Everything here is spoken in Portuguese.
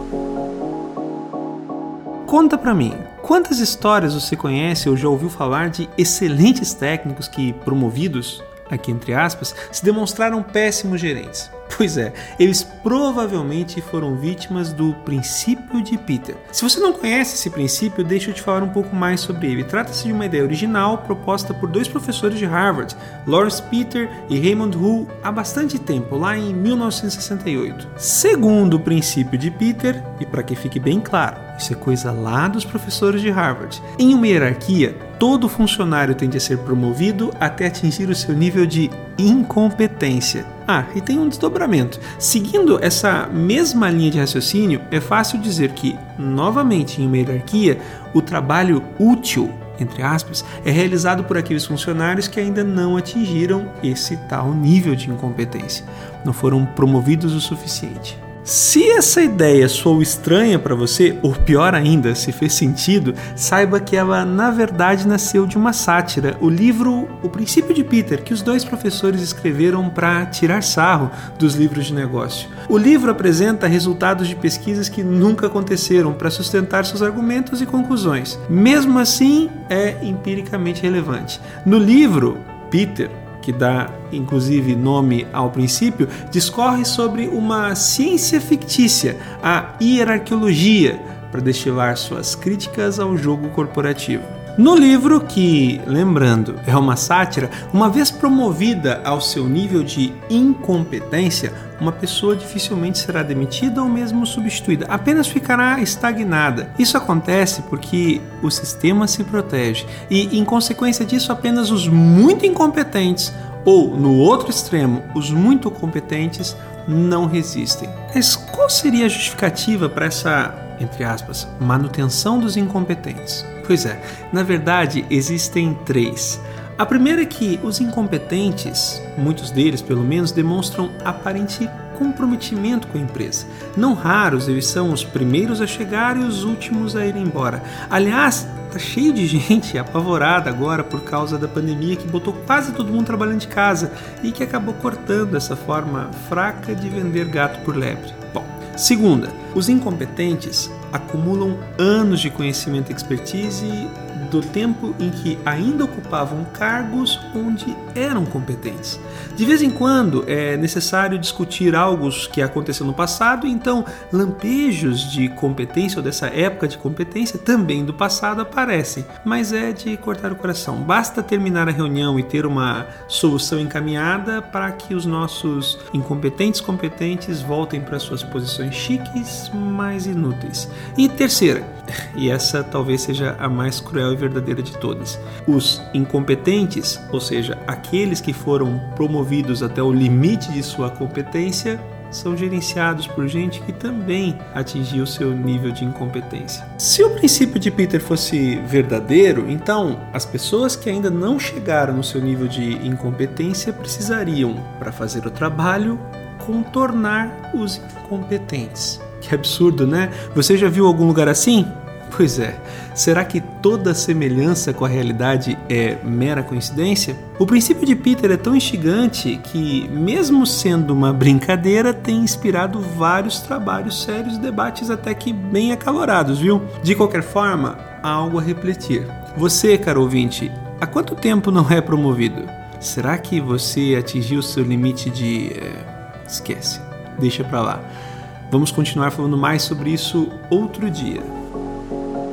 Conta pra mim, quantas histórias você conhece ou já ouviu falar de excelentes técnicos que, promovidos, aqui entre aspas, se demonstraram péssimos gerentes? Pois é, eles provavelmente foram vítimas do princípio de Peter. Se você não conhece esse princípio, deixa eu te falar um pouco mais sobre ele. Trata-se de uma ideia original proposta por dois professores de Harvard, Lawrence Peter e Raymond Hu, há bastante tempo, lá em 1968. Segundo o princípio de Peter, e para que fique bem claro, isso é coisa lá dos professores de Harvard. Em uma hierarquia, todo funcionário tende a ser promovido até atingir o seu nível de incompetência. Ah, e tem um desdobramento. Seguindo essa mesma linha de raciocínio, é fácil dizer que, novamente em uma hierarquia, o trabalho útil entre aspas, é realizado por aqueles funcionários que ainda não atingiram esse tal nível de incompetência, não foram promovidos o suficiente. Se essa ideia soou estranha para você, ou pior ainda, se fez sentido, saiba que ela na verdade nasceu de uma sátira, o livro O Princípio de Peter, que os dois professores escreveram para tirar sarro dos livros de negócio. O livro apresenta resultados de pesquisas que nunca aconteceram para sustentar seus argumentos e conclusões. Mesmo assim, é empiricamente relevante. No livro, Peter que dá inclusive nome ao princípio, discorre sobre uma ciência fictícia, a hierarquiologia, para destilar suas críticas ao jogo corporativo. No livro, que, lembrando, é uma sátira, uma vez promovida ao seu nível de incompetência, uma pessoa dificilmente será demitida ou mesmo substituída, apenas ficará estagnada. Isso acontece porque o sistema se protege e, em consequência disso, apenas os muito incompetentes ou, no outro extremo, os muito competentes não resistem. Mas qual seria a justificativa para essa, entre aspas, manutenção dos incompetentes? Pois é, na verdade existem três. A primeira é que os incompetentes, muitos deles pelo menos, demonstram aparente comprometimento com a empresa. Não raros, eles são os primeiros a chegar e os últimos a ir embora. Aliás, tá cheio de gente apavorada agora por causa da pandemia que botou quase todo mundo trabalhando de casa e que acabou cortando essa forma fraca de vender gato por lebre. Bom, segunda, os incompetentes acumulam anos de conhecimento e expertise do tempo em que ainda ocupavam cargos onde eram competentes. De vez em quando é necessário discutir algo que aconteceu no passado, então lampejos de competência ou dessa época de competência também do passado aparecem, mas é de cortar o coração. Basta terminar a reunião e ter uma solução encaminhada para que os nossos incompetentes competentes voltem para suas posições chiques, mas inúteis. E terceira, e essa talvez seja a mais cruel verdadeira de todas. Os incompetentes, ou seja, aqueles que foram promovidos até o limite de sua competência, são gerenciados por gente que também atingiu seu nível de incompetência. Se o princípio de Peter fosse verdadeiro, então as pessoas que ainda não chegaram no seu nível de incompetência precisariam, para fazer o trabalho, contornar os incompetentes. Que absurdo, né? Você já viu algum lugar assim? Pois é, será que toda semelhança com a realidade é mera coincidência? O princípio de Peter é tão instigante que, mesmo sendo uma brincadeira, tem inspirado vários trabalhos sérios debates até que bem acalorados, viu? De qualquer forma, há algo a refletir. Você, caro ouvinte, há quanto tempo não é promovido? Será que você atingiu seu limite de. É... Esquece, deixa pra lá. Vamos continuar falando mais sobre isso outro dia.